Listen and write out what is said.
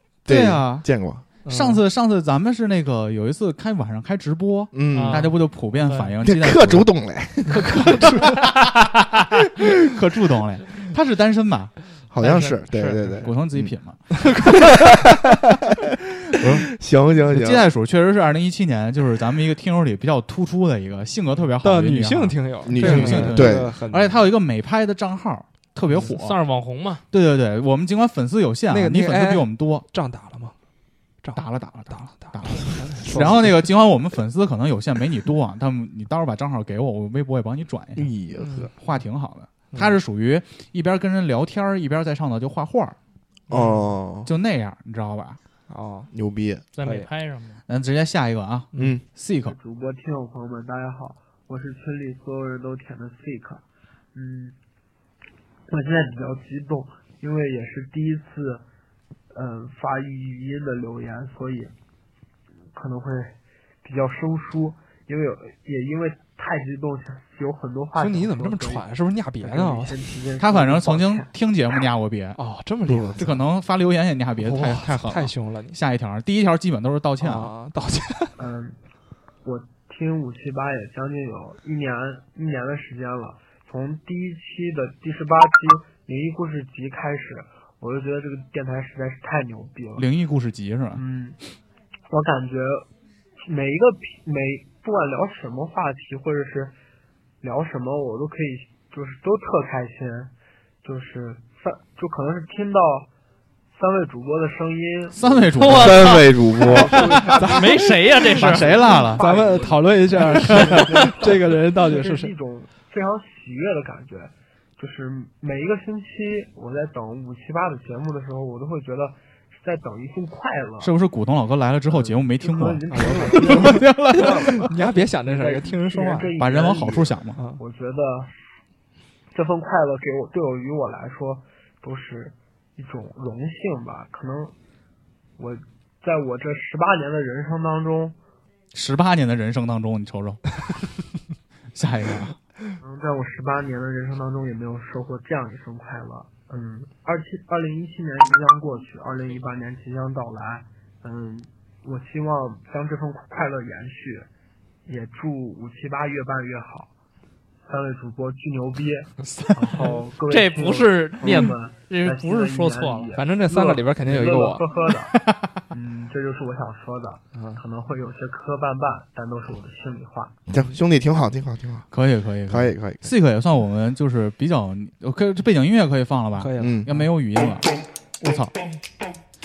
对啊，见过，嗯上次上次咱们是那个有一次开晚上开直播，嗯啊大家不就普遍反映鸡袋鼠特主动 嘞，可主 动嘞？他是单身吧？好像是，对是对对，古潼自己品嘛。 嗯行行这行，接待鼠确实是二零一七年，就是咱们一个听友里比较突出的一个性格特别好的一个女女性孩，听友，女这性个听这友个对很而且她有一个美拍的账号，特别火。算是网红嘛，对对对，我们尽管粉丝有限啊，那个你那个粉丝比哎我们多，仗打了吗？仗打了打了打打了。了打打了 了，说然后那个，尽管我们粉丝可能有限，没你多啊，但你到时候把账号给我，我微博也帮你转一下。咦呵，画挺好的，哎嗯他是属于一边跟人聊天儿，一边在上头就画画儿，嗯哦，就那样，你知道吧？哦，牛逼，在可以美拍上面。咱直接下一个啊嗯， ，seek 主播、听友朋友们，大家好，我是群里所有人都舔的 Sick。嗯，我现在比较激动，因为也是第一次，嗯，发语音的留言，所以可能会比较生疏，因为有也因为太激动，有很多话想兄说。弟你怎么这么所以喘？是不是压别在的这哎啊里？先提前他说反声正曾经抱歉听节目压过别，哦，这么厉害，可能发留言也压别，太哇太狠太了。凶了，你下一条，第一条基本都是道歉啊，啊，道歉， 嗯，我听五七八也将近有一年一年的时间了，从第一期的第十八期灵异故事集开始，我就觉得这个电台实在是太牛逼了。灵异故事集是吧？嗯，我感觉每一个频每不管聊什么话题或者是聊什么，我都可以就是都特开心，就是三就可能是听到三位主播的声音，三位主播我三位主播， 操，没谁呀，这把是谁拉了？咱们讨论一下这个人到底这是是谁一。种非常喜悦的感觉。就是每一个星期我在等五七八的节目的时候，我都会觉得是在等一份快乐。是不是古董老哥来了之后呃节目没听过就可能已？经成 为我的啊哎你还别想这事儿，听人说话。这一把人往好年里处想嘛。啊，我觉得这份快乐给我对我于我来说都是一种荣幸吧。可能我在我这十八年的人生当中，十八年的人生当中，你 瞅瞅。下一个啊，嗯，在我十八年的人生当中也没有收获这样一份快乐。嗯，二七二零一七年即将过去，二零一八年即将到来。嗯，我希望将这份快乐延续，也祝五七八越办越好。三位主播巨牛 逼，然后各位这听不友是朋友念，们这不是说错了，反正这三个里边肯定有一个我乐乐呵。 呵的，嗯，这就是我想说的，嗯可能会有些磕绊绊，但都是我的心里话。行，兄弟挺好，挺好，挺好，可以可以可以以可以， ，seek 也算我们就是比较，我可以这背景音乐可以放了吧？可以了，嗯，要没有语音了，我操